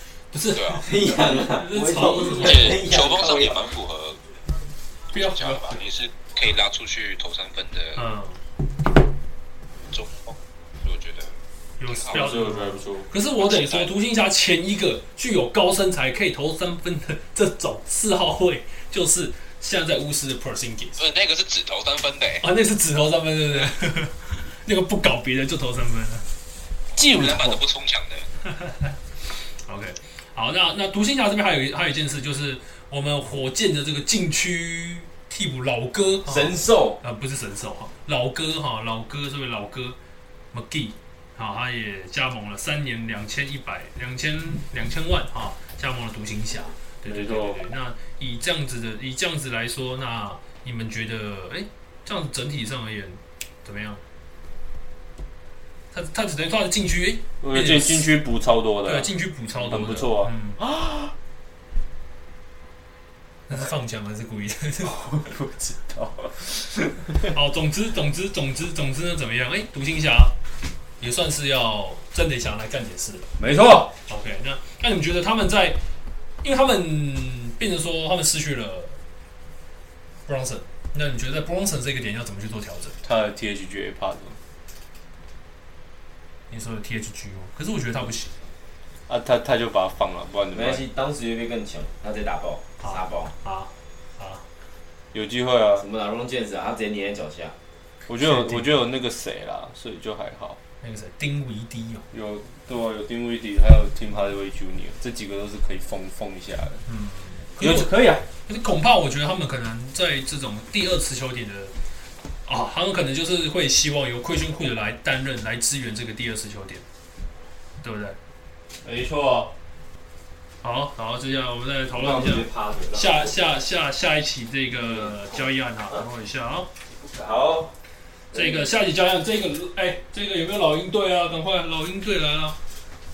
不是，对啊， 一样啊，这我是超而且球风上也蛮符合不要不讲要的吧，也是可以拉出去投三分的嗯，中锋，所以我觉得有好标所以我准觉。得还不错，可是我得说，独行侠前一个具有高身材可以投三分的这种四号位，就是现在在巫师的 Porzingis 不是那个是只投三分的、欸，啊，那是只投三分，对不对？ 那个不搞别的就投三分了。进篮板都不冲抢的。 OK，好，那那独行侠这边还有一还有一件事，就是我们火箭的这个禁区替补老哥哈 神兽啊，不是神兽哈，老哥哈，老哥这位老哥 McGee，好，他也加盟了三年两千一百两千两千万哈，加盟了独行侠。对对对对对，那以这样子的以这样子来说，那你们觉得，哎、这样整体上而言怎么样？他他只能靠禁区，我觉得禁禁区补超多哎、对啊，的，禁区补超多的，很不错啊嗯啊，那是放枪还是故意的？不知 道。好，总之，总之，总之，总之呢，怎么样？哎、独行侠也算是要真得想来干点事了。没错， OK，那那你们觉得他们在，因为他们变成说他们失去了 Bronson，那你觉得在 Bronson 这个点要怎么去做调整？他的 THG 也怕什么？你说有 THG 哦，可是我觉得他不行。啊，他他就把它放了，不然怎么没关办？系，当时越变更强，他直接打爆，好杀爆，啊，有机会啊，什么老龙剑士啊，他直接粘在脚下，我觉得有确定我觉得有那个谁啦，所以就还好。那个谁，丁维迪哦，有对啊，有丁威迪，还有 Tim Hardaway Jr. 这几个都是可以封封一下的。嗯，可是有我可以啊，可是恐怕我觉得他们可能在这种第二持球点的啊，他们可能就是会希望由奎训库的来担任来支援这个第二持球点，对不对？没错。好，然后接下来我们再讨好论一下趴着。下下下下一期这个交易案啊，等我一下啊，好，这个下一期交易案，这个哎，这个有没有老鹰队啊？赶快老鹰队来了，